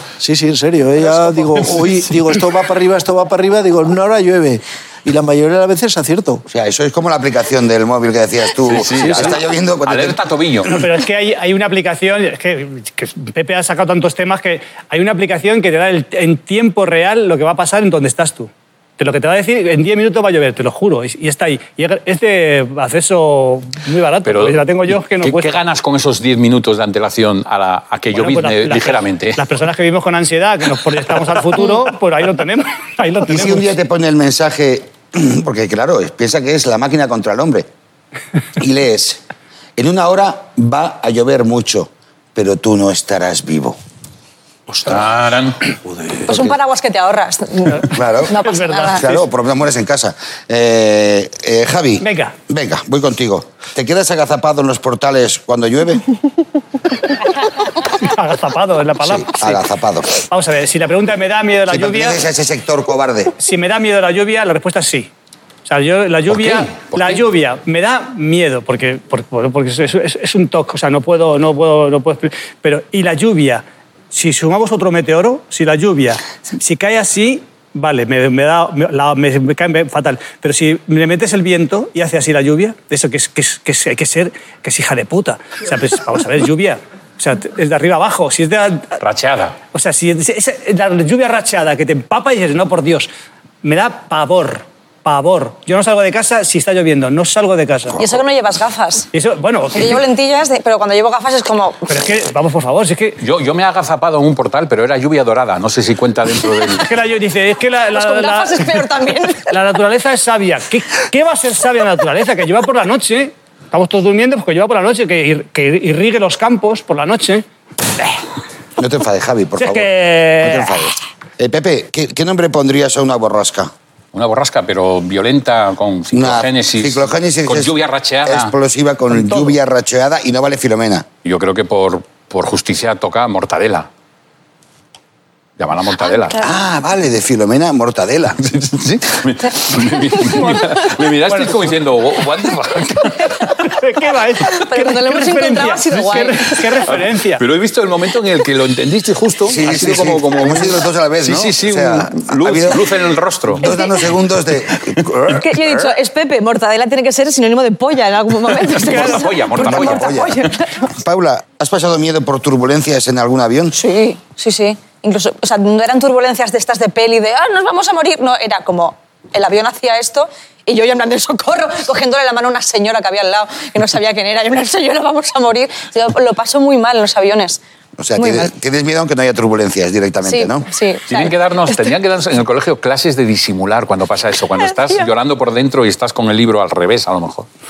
Sí, sí, en serio. ¿eh? Ya digo, hoy digo esto va para arriba, esto va para arriba, digo en una hora llueve y la mayoría de las veces acierto. O sea, eso es como la aplicación del móvil que decías tú. está lloviendo cuando te- Alerta tobillo. No, pero es que hay, hay una aplicación, es que, que Pepe ha sacado tantos temas que hay una aplicación que te da el- en tiempo real lo que va a pasar en donde estás tú. Te lo que te va a decir, en 10 minutos va a llover, te lo juro. Y, y está ahí. Y es de acceso muy barato, Pero porque la tengo yo, que no ¿qué, cuesta. qué ganas con esos 10 minutos de antelación a, la, a que Bueno, llovizne pues la- la- ligeramente? Las personas que vivimos con ansiedad, que nos proyectamos al futuro, pues ahí lo tenemos. Ahí lo Y tenemos. si un día te pone el mensaje, porque claro, piensa que es la máquina contra el hombre, y lees, en una hora va a llover mucho, pero tú no estarás vivo. Tarán. Pues un paraguas que te ahorras. Claro. No pasa Es verdad. nada. Claro, por lo menos mueres en casa. Eh, eh, Javi. Venga. Venga, voy contigo. ¿Te quedas agazapado en los portales cuando llueve? Agazapado es la palabra. Sí, agazapado. Vamos a ver, si la pregunta es, me da miedo la Si lluvia. perteneces a ese sector cobarde. Si me da miedo la lluvia, la respuesta es sí. O sea, yo, la lluvia, qué? ¿Por la qué? lluvia me da miedo porque, por- por- porque es, es- es un toque, o sea, no puedo, no puedo, no puedo. expli- Pero y la lluvia, si sumamos otro meteoro, si la lluvia, si cae así, vale, me, me da, me, la- me- me cae fatal. Pero si le metes el viento y hace así la lluvia, eso que es, que es, que es- hay que ser, que es hija de puta. O sea, pues, vamos a ver, lluvia. O sea, es de arriba abajo. Si es de, Racheada. o sea, si es- es la lluvia rachada que te empapa y dices, no, por Dios, me da pavor, pavor. Yo no salgo de casa si está lloviendo, no salgo de casa. Y eso que no llevas gafas. Y eso, bueno, Yo llevo lentillas, de- pero cuando llevo gafas es como... pues pero es que, vamos, por favor, si es que... Yo, yo me he agazapado en un portal, pero era lluvia dorada. No sé si cuenta dentro del... Es que la yo dice, es que la, la- Pues con la- gafas es peor también. la naturaleza es sabia. ¿Qué, qué va a ser sabia la naturaleza? Que lleva por la noche, estamos todos durmiendo, porque lleva por la noche, que, ir- que irrigue los campos por la noche. No te enfades, Javi, por Si es favor. que- No te enfades. Eh, Pepe, ¿qué, qué nombre pondrías a una borrasca? Una borrasca, pero violenta, con Una ciclogénesis. ciclogénesis Con es lluvia racheada. Explosiva, con, todo. lluvia racheada y no vale Filomena. Yo creo que por, por justicia toca mortadela. Llámala mortadela. claro. Ah, vale, de Filomena Mortadela. Sí, me, me- me- me miraste como diciendo, "Oh, "What the fuck?". ¿Qué va esto? Pero cuando lo hemos referencia? encontrado ha sido guay. ¿Qué, re- qué referencia? Pero he visto el momento en el que lo entendiste justo. Sí, ha sí, sido sí. como, como Hemos ido los dos a la vez, Sí, ¿no? sí, sí. O sea, un ha luz, habido- luz en el rostro. Dos nanosegundos de. Es que yo he dicho, es Pepe, mortadela tiene que ser sinónimo de polla en algún momento. Mortapolla, mortapolla. Mortapolla. Paula, ¿has pasado miedo por turbulencias en algún avión? Sí, sí, sí. Incluso, o sea, no eran turbulencias de estas de peli, de, ah, nos vamos a morir. No, era como, el avión hacía esto y yo ya en plan de socorro, cogiéndole la mano a una señora que había al lado, que no sabía quién era. Yo en plan, señora, vamos a morir. Yo lo paso muy mal en los aviones. O sea, muy tienes, mal. tienes miedo aunque no haya turbulencias directamente, Sí, ¿no? sí. Tienen claro. que darnos, tendrían que darnos en el colegio clases de disimular cuando pasa eso, cuando estás Tío. llorando por dentro y estás con el libro al revés, a lo mejor,